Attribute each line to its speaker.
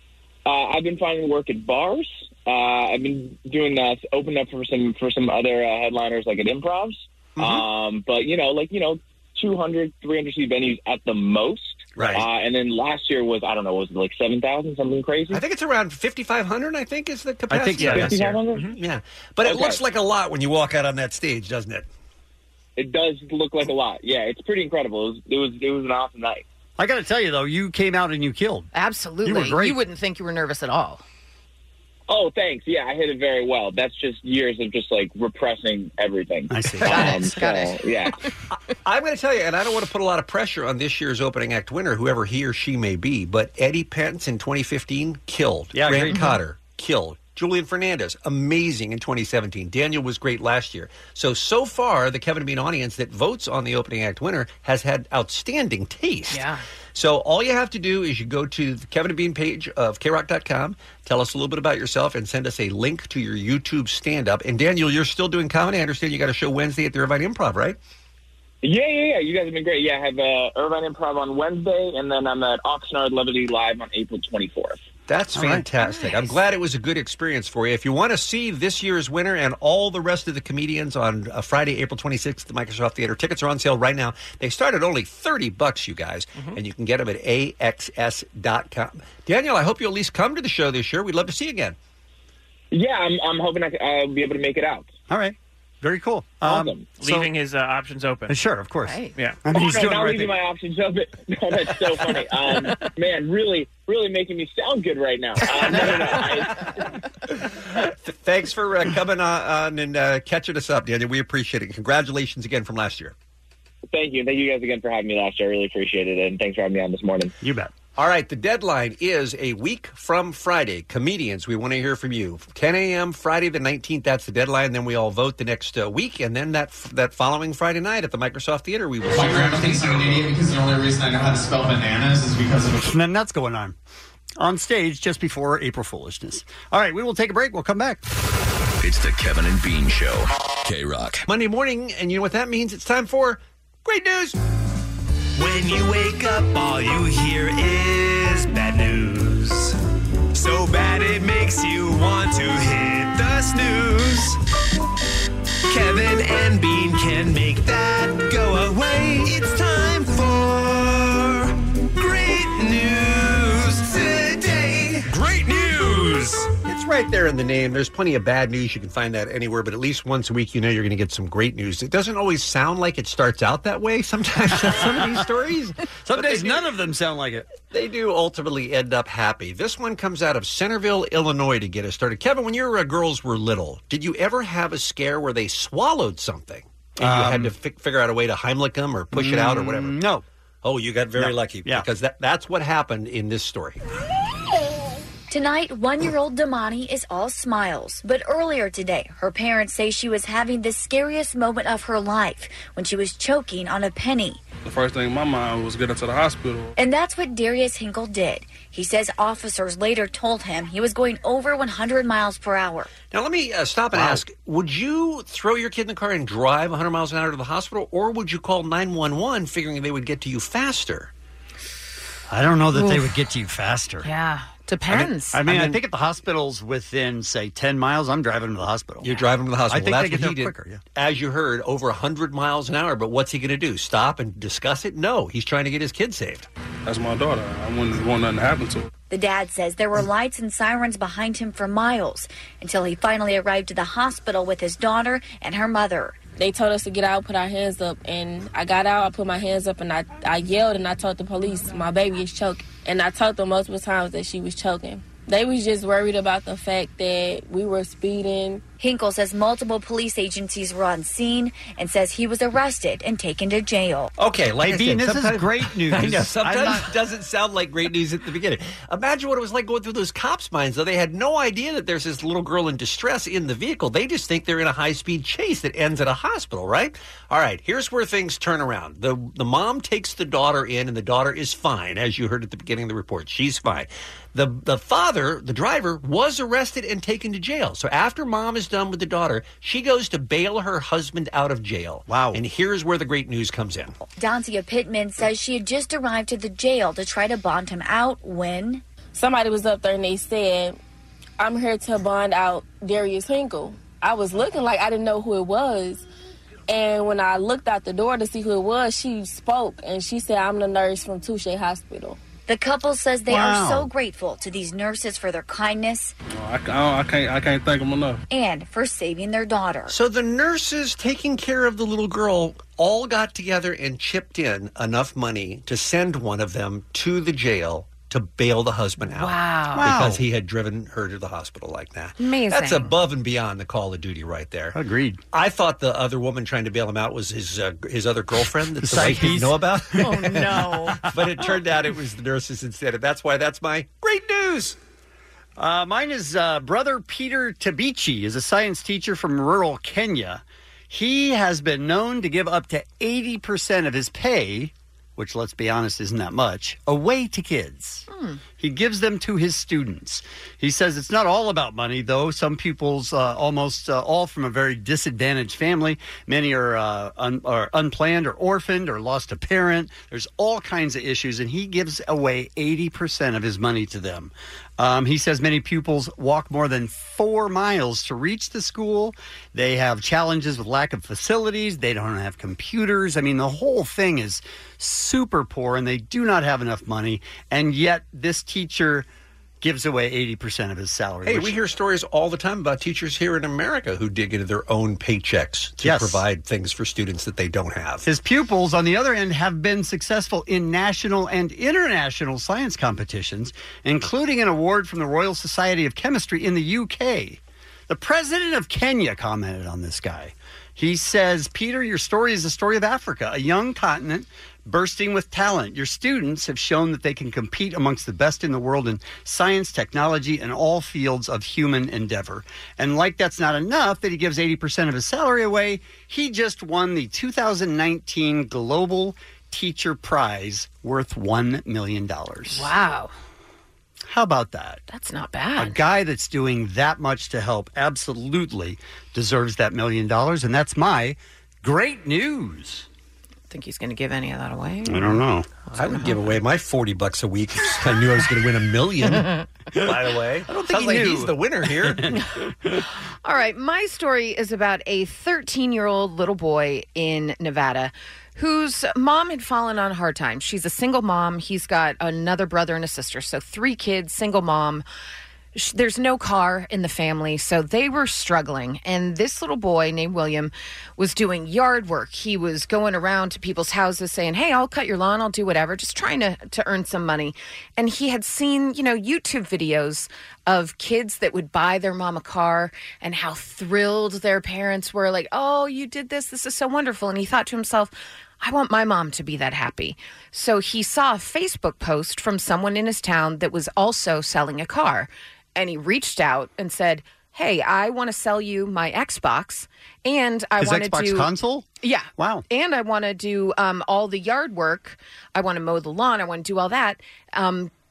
Speaker 1: Uh, I've been finding work at bars. Uh, I've been doing uh, open up for some for some other uh, headliners like at improvs.
Speaker 2: Mm-hmm.
Speaker 1: Um, but you know, like you know, 200, 300 seat venues at the most.
Speaker 2: Right.
Speaker 1: Uh, and then last year was I don't know, was it like seven thousand something crazy?
Speaker 2: I think it's around fifty five hundred. I think is the
Speaker 1: I
Speaker 2: capacity.
Speaker 1: think so, yes, yeah. 5,500?
Speaker 2: Mhm, Yeah, but it
Speaker 1: Okay.
Speaker 2: looks like a lot when you walk out on that stage, doesn't it?
Speaker 1: It does look like a lot. Yeah, it's pretty incredible. It was it was, it was an awesome night.
Speaker 3: I got to tell you though, you came out and you killed.
Speaker 4: Absolutely.
Speaker 1: You were great.
Speaker 4: wouldn't think you were nervous at all.
Speaker 1: Oh, thanks. Yeah, I hit it very well. That's just years of just like repressing everything. I see. Um, so, yeah.
Speaker 2: I'm going to tell you, and I don't want to put a lot of pressure on this year's opening act winner, whoever he or she may be, but Eddie Pence in 2015 killed.
Speaker 3: Yeah, I
Speaker 2: Grant
Speaker 3: agree.
Speaker 2: Cotter killed. Julian Fernandez, amazing in 2017. Daniel was great last year. So, so far, the Kevin and Bean audience that votes on the opening act winner has had outstanding taste. Yeah. So, all you have to do is you go to the Kevin and Bean page of krock.com, tell us a little bit about yourself, and send us a link to your YouTube stand up. And, Daniel, you're still doing comedy. I understand you got a show Wednesday at the Irvine Improv, right?
Speaker 1: Yeah, yeah, yeah. You guys have been great. Yeah, I have uh, Irvine Improv on Wednesday, and then I'm at Oxnard Levity Live on April 24th.
Speaker 2: That's fantastic. I'm glad it was a good experience for you. If you want to see this year's winner and all the rest of the comedians on uh, Friday, April 26th at the Microsoft Theater, tickets are on sale right now. They start at only 30 bucks, you guys,
Speaker 3: Mm-hmm.
Speaker 2: and you can get them at axs.com. Daniel, I hope you'll at least come to the show this year. We'd love to see you again.
Speaker 1: Yeah, I'm, I'm hoping I, I'll be able to make it out.
Speaker 3: All right. Very cool. Um,
Speaker 1: Awesome.
Speaker 5: Leaving his uh, options open.
Speaker 3: Sure, of course.
Speaker 5: Yeah.
Speaker 1: I mean, he's not leaving my options open. No, that's so funny. Um, man, really, really making me sound good right now. Um, no, no, no.
Speaker 2: Th- thanks for uh, coming on and uh, catching us up, Daniel. We appreciate it. Congratulations again from last year.
Speaker 1: Thank you. Thank you guys again for having me last year. I really appreciate it. And thanks for having me on this morning.
Speaker 3: You bet.
Speaker 2: All right, the deadline is a week from Friday. Comedians, we want to hear from you. 10 a.m. Friday the 19th, that's the deadline. Then we all vote the next uh, week, and then that that following Friday night at the Microsoft Theater, we will.
Speaker 6: My grandma thinks I'm an idiot because the only reason I know how to spell bananas is because of
Speaker 3: And then that's going on on stage just before April Foolishness. All right, we will take a break. We'll come back.
Speaker 7: It's the Kevin and Bean Show. K Rock.
Speaker 2: Monday morning, and you know what that means? It's time for great news.
Speaker 8: When you wake up, all you hear is bad news. So bad it makes you want to hit the snooze. Kevin and Bean can make that go away. It's time for great news today. Great news!
Speaker 2: It's right there in the name. There's plenty of bad news. You can find that anywhere, but at least once a week, you know you're going to get some great news. It doesn't always sound like it starts out that way. Sometimes some of these stories, some days none
Speaker 3: of them sound like it.
Speaker 2: They do ultimately end up happy. This one comes out of Centerville, Illinois, to get us started. Kevin, when your uh, girls were little, did you ever have a scare where they swallowed something and you had to fi- figure out a way to Heimlich them or push it out or whatever?
Speaker 3: Um, mm, No.
Speaker 2: Oh, you got very
Speaker 3: No.
Speaker 2: lucky because that, that's what happened in this story.
Speaker 9: Tonight, one year old Damani is all smiles. But earlier today, her parents say she was having the scariest moment of her life when she was choking on a penny.
Speaker 10: The first thing in my mind was get her to the hospital.
Speaker 9: And that's what Darius Hinkle did. He says officers later told him he was going over 100 miles per hour.
Speaker 2: Now, let me uh, stop and ask Would you throw your kid in the car and drive 100 miles an hour to the hospital, or would you call 911 figuring they would get to you faster?
Speaker 3: I don't know that they
Speaker 2: Oof.
Speaker 3: would get to you faster.
Speaker 4: Yeah. Depends.
Speaker 3: I mean, I, think if the hospital's within, say, 10 miles, I'm driving to the hospital.
Speaker 2: You're driving to the hospital.
Speaker 3: I think
Speaker 2: That's
Speaker 3: they get
Speaker 2: what he
Speaker 3: there
Speaker 2: did.
Speaker 3: quicker, yeah.
Speaker 2: As you heard, over 100 miles an hour. But what's he going to do? Stop and discuss it? No, he's trying to get his kid saved.
Speaker 10: That's my daughter. I wouldn't want nothing to happen to her.
Speaker 9: The dad says there were lights and sirens behind him for miles until he finally arrived at the hospital with his daughter and her mother.
Speaker 11: They told us to get out, put our hands up, and I got out. I put my hands up, and I, I yelled, and I told the police my baby is choking, and I told them multiple times that she was choking. They was just worried about the fact that we were speeding.
Speaker 9: Hinkle says multiple police agencies were on scene and says he was arrested and taken to jail.
Speaker 2: Okay, like I
Speaker 9: Hey, Bean,
Speaker 2: said,
Speaker 9: this is
Speaker 2: sometimes-
Speaker 9: great news.
Speaker 2: I know.
Speaker 9: I'm
Speaker 2: Sometimes
Speaker 9: not-
Speaker 2: it doesn't sound like great news at the beginning. Imagine what it was like going through those cops' minds, though. They had no idea that there's this little girl in distress in the vehicle. They just think they're in a high speed chase that ends at a hospital, right? All right, here's where things turn around. The the mom takes the daughter in, and the daughter is fine, as you heard at the beginning of the report. She's fine. The the father, the driver, was arrested and taken to jail. So after mom is done with the daughter, she goes to bail her husband out of jail. Wow. And here's where the great news comes in.
Speaker 9: Dantia Pittman says she had just arrived at the jail to try to bond him out when
Speaker 11: Somebody was up there, and they said, "I'm here to bond out Darius Hinkle." I was looking like I didn't know who it was, and when I looked out the door to see who it was, she spoke and she said, "I'm the nurse from Touche Hospital."
Speaker 9: the couple says they
Speaker 10: Wow.
Speaker 9: are so grateful to these nurses for their kindness
Speaker 10: I, I, I can't. I can't thank them enough.
Speaker 9: and for saving their daughter.
Speaker 2: So the nurses taking care of the little girl all got together and chipped in enough money to send one of them to the jail to bail the husband out.
Speaker 4: Wow. Wow.
Speaker 2: Because he had driven her to the hospital like that.
Speaker 4: Amazing.
Speaker 2: That's above and beyond the call of duty right there. Agreed. I thought the other woman trying to bail him out was his uh, his other girlfriend that the
Speaker 3: Side
Speaker 2: wife didn't
Speaker 3: piece.
Speaker 2: know about.
Speaker 4: Oh, no.
Speaker 2: but it turned out it was the nurses instead. And that's why that's my Great news.
Speaker 3: Uh, mine is uh, brother Peter Tabichi is a science teacher from rural Kenya. He has been known to give up to 80% of his pay, which let's be honest isn't that much, away to kids.
Speaker 12: Um,
Speaker 3: He gives them to his students. He says it's not all about money, though. Some pupils, uh, almost uh, all from a very disadvantaged family, many are, uh, un- are unplanned or orphaned or lost a parent. There's all kinds of issues, and he gives away 80% of his money to them. Um, he says many pupils walk more than four miles to reach the school. They have challenges with lack of facilities. They don't have computers. I mean, the whole thing is super poor and they do not have enough money. And yet, this teacher gives away 80% of his salary.
Speaker 2: Hey,
Speaker 3: which-
Speaker 2: we hear stories all the time about teachers here in America who dig into their own paychecks to
Speaker 3: Yes.
Speaker 2: provide things for students that they don't have.
Speaker 3: His pupils, on the other end, have been successful in national and international science competitions, including an award from the Royal Society of Chemistry in the UK. The president of Kenya commented on this guy. He says, Peter, your story is the story of Africa, a young continent bursting with talent. Your students have shown that they can compete amongst the best in the world in science, technology, and all fields of human endeavor. And like that's not enough that he gives 80% of his salary away, he just won the 2019 Global Teacher Prize worth $1 million.
Speaker 4: Wow.
Speaker 3: How about that?
Speaker 4: That's not
Speaker 3: A
Speaker 4: bad.
Speaker 3: guy that's doing that much to help absolutely deserves that million dollars, and that's my great news.
Speaker 4: Think he's going to give any of that away?
Speaker 3: I don't know.
Speaker 2: I would give away my forty bucks a week. if I knew I was going to win a million. By the way, I don't
Speaker 4: think he
Speaker 2: like
Speaker 4: knew.
Speaker 2: he's the winner here.
Speaker 4: All right, my story is about a 13 year old little boy in Nevada whose mom had fallen on hard times. She's a single mom. He's got another brother and a sister. So, three kids, single mom. Sh- There's no car in the family. So, they were struggling. And this little boy named William was doing yard work. He was going around to people's houses saying, Hey, I'll cut your lawn, I'll do whatever, just trying to, to earn some money. And he had seen, you know, YouTube videos of kids that would buy their mom a car and how thrilled their parents were like, oh, you did this. This is so wonderful. And he thought to himself, I want my mom to be that happy. So he saw a Facebook post from someone in his town that was also selling a car. And he reached out and said, Hey, I want to sell you my Xbox and I
Speaker 3: His
Speaker 4: want to
Speaker 3: Xbox
Speaker 4: do
Speaker 3: console?
Speaker 4: yeah. Wow. And I want to do um, all the yard work. I want to mow the lawn. I want to do all that. Um,